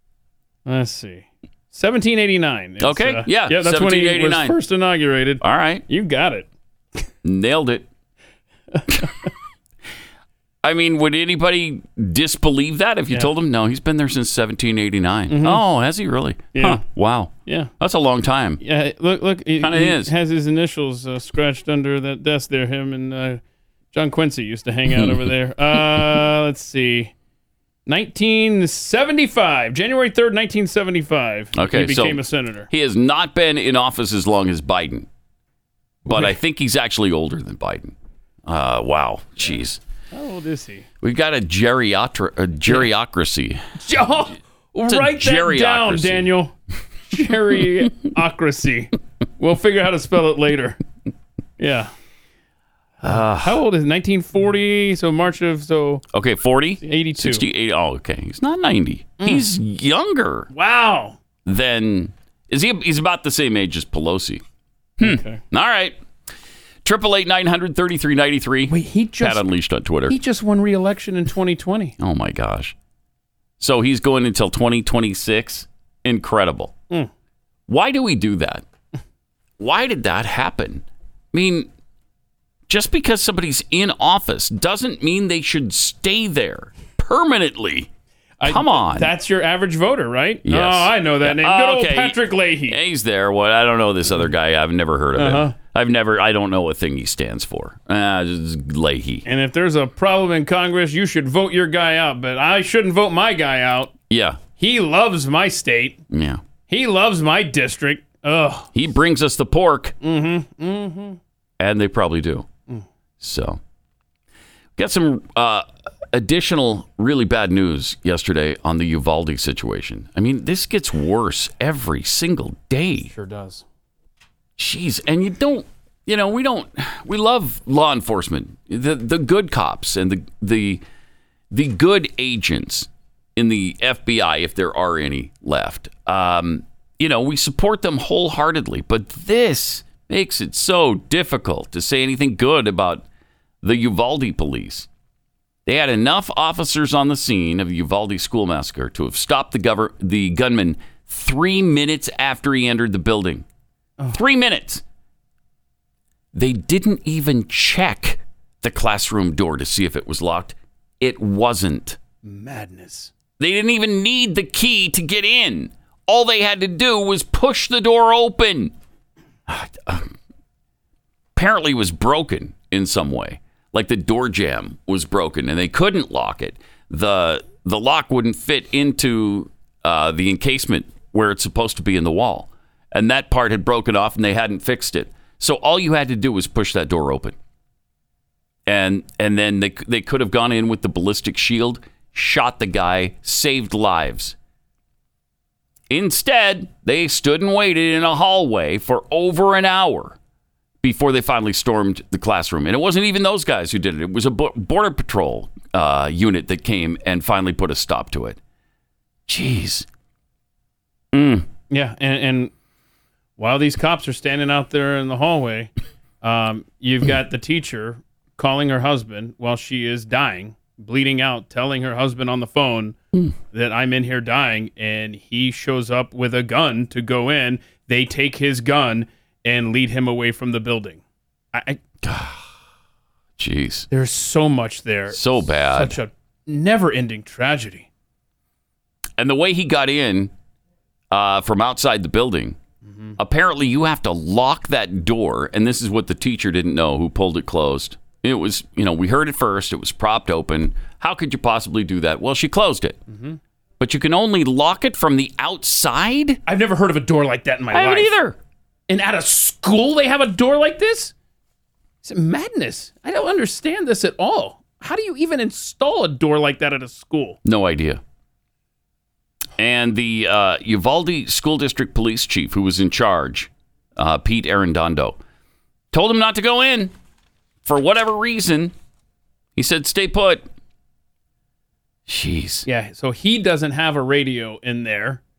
Let's see. 1789. is, Okay, uh, yeah, Yeah, that's when he was 1789. first inaugurated. All right. You got it. Nailed it. I mean, would anybody disbelieve that if you Yeah. Mm-hmm. told him? No, he's been there since 1789. Oh, has he really? Yeah. Huh. Wow. Yeah. That's a long time. Yeah, look, look. He, Kinda he is. Has his initials uh, scratched under that desk there. Him and uh, John Quincy used to hang out over there. Uh, let's see. 1975, January 3rd, 1975. Okay, He so- became a senator. He has not been in office as long as Biden, but I think he's actually older than Biden. Uh, wow. Jeez. How old is he? We've got a, geriatra- a geriocracy. Oh, a write that down, geriocracy. Daniel. Geriocracy. we'll figure out how to spell it later. Yeah. how old is he? 1940? So March of, so Okay, 40? 82. 68. Oh, okay. He's not 90. Mm. He's younger Wow. than. Is he? He's about the same age as Pelosi. Hmm. Okay. All right. Triple eight nine hundred thirty three ninety three. Wait, he Pat just unleashed on Twitter. He just won re-election in 2020. Oh my gosh. So he's going until 2026. Incredible. Mm. Why do we do that? Why did that happen? I mean, just because somebody's in office doesn't mean they should stay there permanently. I- Come on. That's your average voter, right? Yes. Oh, I know that name. Yeah. Good old Okay. Patrick Leahy. Yeah, he's there. What? I don't know this other guy. I've never heard of Uh-huh. him. I've never. I don't know a thing he stands for. Ah, just Leahy. And if there's a problem in Congress, you should vote your guy out. But I shouldn't vote my guy out. Yeah. He loves my state. Yeah. He loves my district. Ugh. He brings us the pork. Mm-hmm. Mm-hmm. And they probably do. So, got some uh, additional really bad news yesterday on the Uvalde situation. I mean, this gets worse every single day. Sure does. Jeez, and you don't, you know, we don't, we love law enforcement, the the good cops and the the the good agents in the FBI, if there are any left. Um, you know, we support them wholeheartedly, but this makes it so difficult to say anything good about the Uvalde police. They had enough officers on the scene of the Uvalde school massacre to have stopped the, gover- the gunman three minutes after he entered the building. Three minutes. They didn't even check the classroom door to see if it was locked. It wasn't. Madness. They didn't even need the key to get in. All they had to do was push the door open. Apparently, it was broken in some way. Like the door jamb was broken and they couldn't lock it. The the lock wouldn't fit into uh, the encasement where it's supposed to be in the wall. And that part had broken off and they hadn't fixed it. So all you had to do was push that door open. And, and then they, c- they could have gone in with the ballistic shield, shot the guy, saved lives. Instead, they stood and waited in a hallway for over an hour before they finally stormed the classroom. And it wasn't even those guys who did it, it was a bo- Border Patrol uh, unit that came and finally put a stop to it. Jeez. Mm. Yeah, and, and while these cops are standing out there in the hallway, um, you've got the teacher calling her husband while she is dying, bleeding out, telling her husband on the phone that I'm in here dying, and he shows up with a gun to go in. They take his gun and lead him away from the building. I, I Jeez. there's so much there, So bad. such a never-ending tragedy. and the way he got in uh, from outside the building, apparently you have to lock that door. And this is what the teacher didn't know who pulled it closed. It was, you know, we heard it first, it was propped open. How could you possibly do that? Well, she closed it. But you can only lock it from the outside? I've never heard of a door like that in my I haven't life. either. And at a school, they have a door like this? It's madness. I don't understand this at all. How do you even install a door like that at a school? No idea. And the uh, Uvalde School District Police Chief, who was in charge, uh, Pete Arendondo, told him not to go in for whatever reason. He said, "Stay put." Jeez. Yeah, so he doesn't have a radio in there.